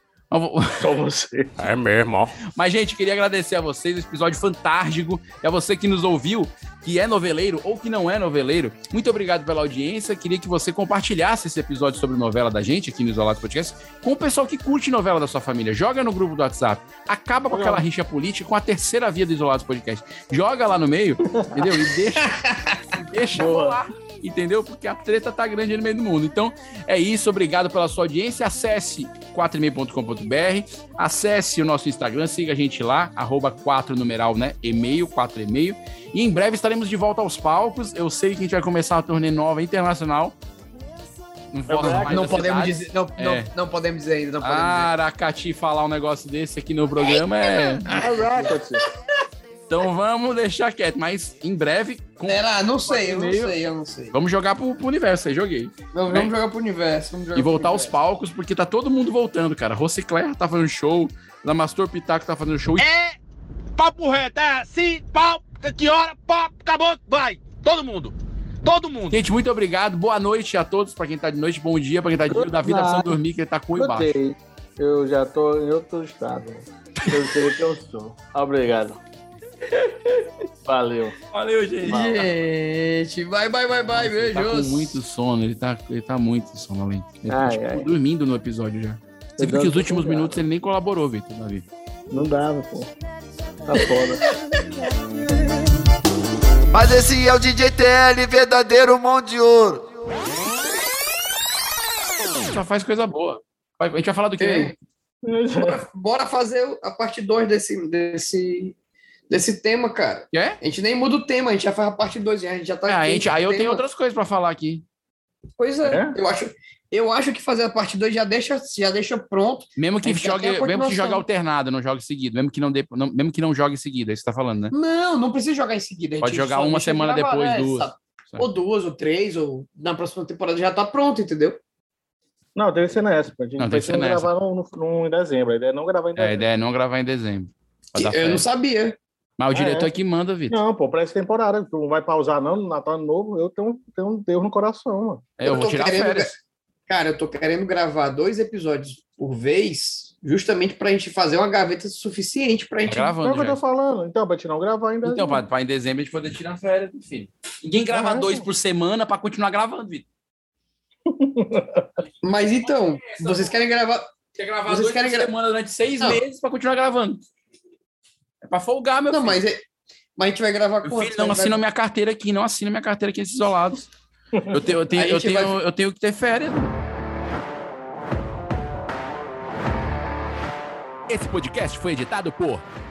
né? Só você. É mesmo, ó. Mas, gente, queria agradecer a vocês esse episódio fantástico. E a você que nos ouviu, que é noveleiro ou que não é noveleiro, muito obrigado pela audiência. Queria que você compartilhasse esse episódio sobre novela da gente aqui no Isolados Podcast com o pessoal que curte novela da sua família. Joga no grupo do WhatsApp. Acaba com aquela rixa política com a terceira via do Isolados Podcast. Joga lá no meio, entendeu? E deixa, e deixa rolar. entendeu? Porque a treta tá grande no meio do mundo. Então, é isso. Obrigado pela sua audiência. Acesse 4email.com.br, acesse o nosso Instagram, siga a gente lá, arroba 4 numeral, né? E-mail, 4 e-mail. E em breve estaremos de volta aos palcos. Eu sei que a gente vai começar uma turnê nova internacional. Em várias Não podemos, cidades. dizer, não, É. Ah. não, não podemos dizer ainda, não podemos dizer. Aracati falar um negócio desse aqui no programa é. Aracati. Então vamos deixar quieto, mas em breve. Com... Será? Não sei, eu não Meio- sei, eu não sei. Vamos jogar pro, pro universo aí, joguei. Vamos, Né? vamos jogar pro universo, vamos jogar E voltar pro aos universo. palcos, porque tá todo mundo voltando, cara. Rocicler tá fazendo show, Lamastor Pitaco tá fazendo show. É! Papo reto, é assim, pau, que hora, pau, acabou, vai, todo mundo. Todo mundo. Gente, muito obrigado. Boa noite a todos. Pra quem tá de noite, bom dia. Pra quem tá de dia, o Davi tá precisando dormir, que ele tá com o embaixo. Gostei. Eu já tô em outro estado. Eu sei que eu sou. Obrigado. Valeu. Valeu, gente. Gente, vai, vai, vai, vai, Ele tá com beijos. muito sono, ele tá, ele tá muito sonolento. Ele tá Ai, tipo, ai. dormindo no episódio já. Você Eu viu que tô os últimos ligado. minutos ele nem colaborou, Vitor, Davi. Não dava, pô. Tá foda. Mas esse é o DJ TL, verdadeiro mão de ouro. Só faz coisa boa. Vai- A gente vai falar do quê? Bora, bora fazer o- a parte 2 desse, desse, desse tema, cara. É? A gente nem muda o tema, a gente já faz a parte 2, a gente já tá Ah, a aqui gente- aí eu com o tenho tema. outras coisas pra falar aqui. Pois é, É? Eu, acho, eu acho que fazer a parte 2 já deixa, já deixa pronto. Mesmo que, A gente já jogue, tem a mesmo que continuação. jogue alternado, não jogue seguido. Mesmo que não, dê, não- mesmo que não jogue seguido, é isso que você tá falando, né? Não, não precisa jogar em seguida. a Pode gente jogar só uma deixa semana gravado, depois, é, duas. sabe? Ou duas, ou três, ou na próxima temporada já tá pronto, entendeu? Não, deve ser nessa. pô. A gente Não, não, tem que deve ser nessa. gravar no, no- em dezembro. A ideia é não gravar em É, a dezembro. ideia é não gravar em dezembro. Pra dar Eu não férias. sabia. Mas o Ah, diretor é? é que manda, Vitor. Não, pô, pra essa temporada. Tu não vai pausar, não, no Natal Ano Novo. Eu tenho, tenho um Deus no coração, mano. É, eu vou tô tirar querendo- férias. Cara, eu tô querendo gravar dois episódios por vez, justamente pra gente fazer uma gaveta suficiente pra gente. Tá gravando é o que eu tô falando. Então, pra te não gravar ainda. Então, pra, pra em dezembro a gente poder tirar férias, filho. Ninguém grava Caralho. dois por semana pra continuar gravando, Vitor. Mas então, vocês querem gravar. Quer gravar Vocês dois querem por gra- semana durante seis Não. meses pra continuar gravando. É pra folgar, meu Não, filho. mas, é- mas a gente vai gravar Meu quanto? filho, não Vai- assina minha carteira aqui, não assina minha carteira aqui, esses isolados. Eu tenho, eu tenho, A eu gente tenho, vai- eu tenho que ter férias. Esse podcast foi editado por